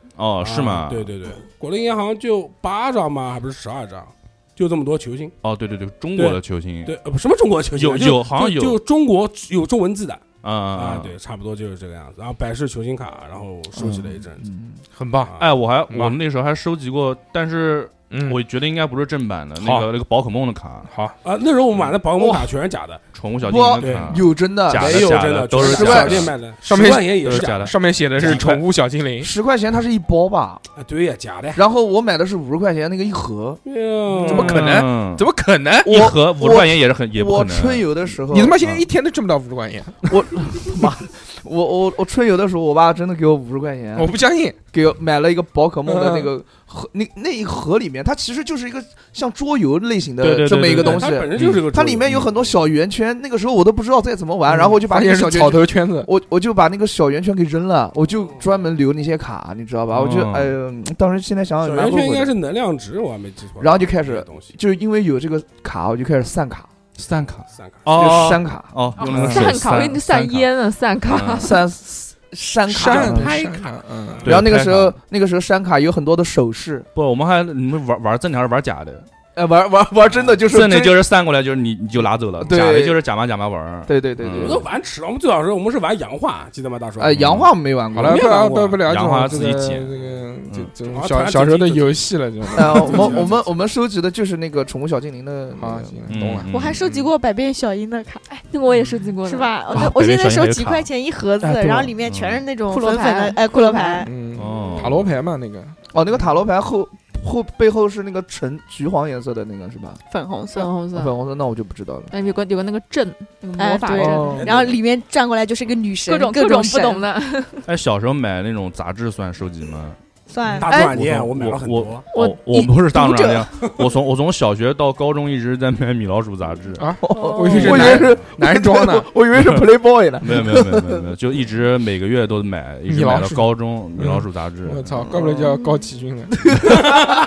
哦，啊是吗？对，对对，国内银行就八张嘛，还不是十二张，就这么多球星。哦，对对对，中国的球星，对，呃，不什么中国球星啊，有就有好像就有就中国有中文字的啊啊啊，，对，差不多就是这个样子。然后百事球星卡，然后收集了一阵嗯子。很棒。啊哎，，我还我嗯那时候还收集过，但是嗯，我觉得应该不是正版的，那好个那个宝可梦的卡，好，啊，那时候我买的宝可梦卡全是假的，宠物小精灵不的卡，有真的嗯啊假的没有假真的都全是是假的小店卖的，上面十块钱也都是是假假的。的。上面写的是几块宠物小精灵，十块钱它是一包吧？啊，对呀，假的。哎然后我买的是五十块钱那个一盒。怎怎么可能？怎么可能？嗯一盒五我十块钱也是很也不我可能。春游的时候，你他妈现在一天都挣不到五十块钱，我我我春游的时候，我爸真的给我五十块钱我，不相信。给我买了一个宝可梦的那个盒，那那一盒里面，它其实就是一个像桌游类型对对的对这么一个对东西嗯它。本身就是个，它里面有很多小圆圈，那个时候我都不知道该怎么玩，啊然后我就把嗯发那个现小是圈草头圈子， 我我就把那个小圆圈给扔了，我哦就专门留那些卡，你知道吧？我就哦哎呦，当时现在想小想蛮圆后圈应悔该的。是能量值，我还没记错。然后就开始这个东西就是因为有这个卡，我就开始散卡，散卡散卡，就哦散卡，哦，用那个手散卡，我给你散散烟呢，散啊卡。散删卡山。拍卡，嗯，嗯对然后那个开时候卡，那个时候删卡有很多的手势，不，我们还你们玩玩真的还是玩假的？哎，玩玩玩真的就是真的真就是散过来就是你你就拿走了，对假的就是假麻假麻玩儿。对对对我嗯对都对，玩迟了。我们最早时候我们是玩洋画，记得吗，大叔？呃，洋画我们没玩好过，了，没不有聊玩过不不聊这洋种花这自己个剪这个这嗯这种好像小传小时候的自己游戏了，这种。呃， 我们我们我们收集的就是那个宠物小精灵的那好个，啊行，嗯懂了。我还收集过百变小樱的卡，那 个我也收集过的，是？吧？我啊那我记百变得那时小樱候也几卡块钱一盒子，哎对然后里面全是那种骷髅粉粉的牌，哎，骷髅牌，嗯，哦塔罗牌嘛，那个哦，那个塔罗牌后后背后是那个橙橘黄颜色的那个是吧？粉红粉色，红色粉，红色那我就不知道了。哎，有个有个那个阵，那个魔哎法对阵，嗯哦然后里面转过来就是一个女神，各种各种不神懂的。哎，小时候买那种杂志算收集吗？算大转哎念，我买了很多。我我我不是大众读者杂志，我从我从小学到高中一直在买米老鼠 杂志，啊，哦我以为是我以为男是男装的， 我以为是 Playboy 呢。没有没有没有没有没有，就一直每个月都买，一直买米老到鼠高嗯中米老鼠杂志。我操，怪不得叫高崎君呢。